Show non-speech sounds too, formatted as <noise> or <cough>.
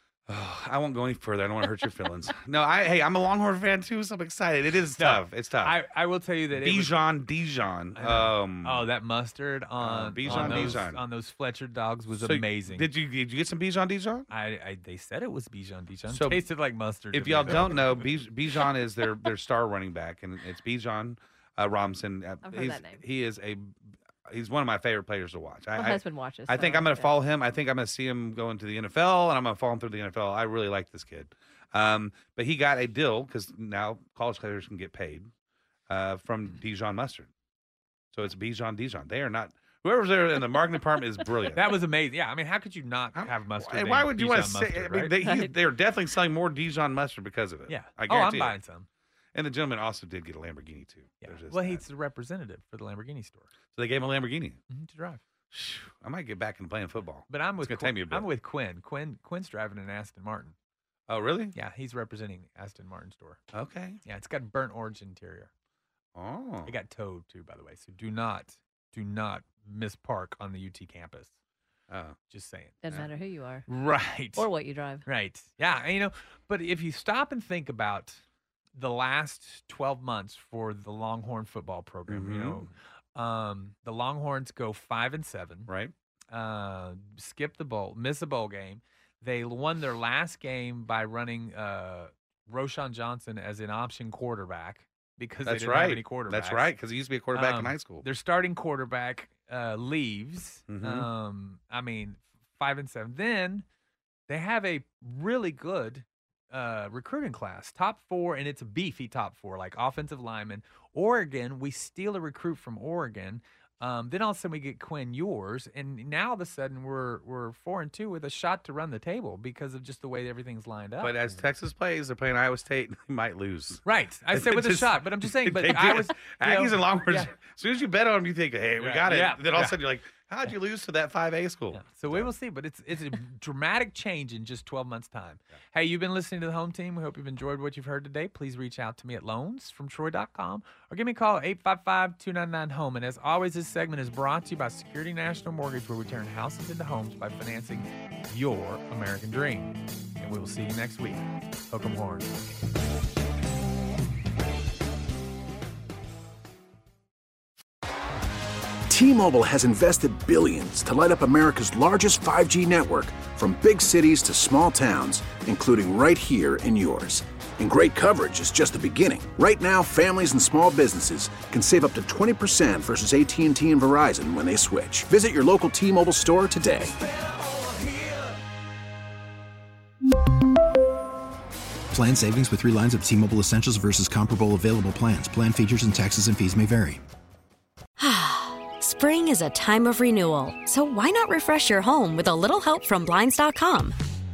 <sighs> I won't go any further. I don't want to hurt your feelings. <laughs> no, I hey, I'm a Longhorn fan too, so I'm excited. It is <laughs> No, tough. It's tough. I, I will tell you that it was- Dijon, Dijon. Um, oh, that mustard on Bichon, on those, Bichon. on those Fletcher dogs was so amazing. Did you did you get some Bijon, Dijon? I, I they said it was Bichon Bichon. So, tasted like mustard. If to me, y'all though. don't know, Bij- Bijan is their their star running back, and it's Bijan uh, Robinson. Uh, I've heard he's- that name. He is a he's one of my favorite players to watch. I, My I- husband watches. I so think I'm going to yeah. follow him. I think I'm going to see him go into the NFL, and I'm going to follow him through the NFL. I really like this kid. Um, but he got a deal because now college players can get paid uh, from Dijon mustard. So it's Bijan Dijon. They are not whoever's there in the marketing department is brilliant. that was amazing. Yeah, I mean, how could you not I'm- have mustard? Why, named why would you want to Bichon say? mustard, I mean, right? they, he- they're definitely selling more Dijon mustard because of it. yeah. oh, I I'm guarantee it. buying some. And the gentleman also did get a Lamborghini too. Yeah. There's just Well, that. he's the representative for the Lamborghini store so they gave him a Lamborghini. Mhm, to drive. Phew, I might get back and playing football. But I'm It's with gonna Quin- take me a bit. I'm with Quinn. Quinn Quinn's driving an Aston Martin. Oh, really? Yeah, he's representing the Aston Martin store. Okay. Yeah, it's got burnt orange interior. Oh, It got towed too, by the way. So do not, do not miss park on the UT campus. Oh. Just saying. Doesn't matter who you are Right. or what you drive. <laughs> Right. Yeah. and, you know, but if you stop and think about the last 12 months for the Longhorn football program, you know, um, the Longhorns go five and seven, Right. uh, skip the bowl, miss a bowl game. They won their last game by running uh, Roshan Johnson as an option quarterback because they That's didn't right. have any quarterbacks. That's right. Because he used to be a quarterback Um, in high school. Their starting quarterback uh, leaves. Mhm. Um, I mean, five and seven. Then they have a really good uh, recruiting class, top four, and it's a beefy top four, like offensive lineman. Oregon, we steal a recruit from Oregon. Um, then all of a sudden we get Quinn yours, and now all of a sudden we're we're four and two with a shot to run the table because of just the way everything's lined up. But as Texas plays, they're playing Iowa State. <laughs> They might lose. right, <laughs> I said with a Just- shot, but I'm just saying. But <laughs> they I do. was Aggies and Longhorns. yeah. As soon as you bet on them, you think, "Hey, we Yeah, got it." yeah, Then all of yeah. a sudden, you're like, "How'd you lose to that 5A school?" Yeah, So we will see, but it's it's a dramatic change in just 12 months' time. Hey, you've been listening to the home team. We hope you've enjoyed what you've heard today. Please reach out to me at loansfromtroy.com or give me a call at 855 299 home. And as always, this segment is brought to you by Security National Mortgage, where we turn houses into homes by financing your American dream. And we will see you next week. Hook 'em horns. T-Mobile has invested billions to light up America's largest 5G network from big cities to small towns, including right here in yours. And great coverage is just the beginning. Right now, families and small businesses can save up to 20% versus AT&T and Verizon when they switch. Visit your local T-Mobile store today. Plan savings with three lines of T Mobile Essentials versus comparable available plans. Plan features and taxes and fees may vary. Spring is a time of renewal, so why not refresh your home with a little help from Blinds.com?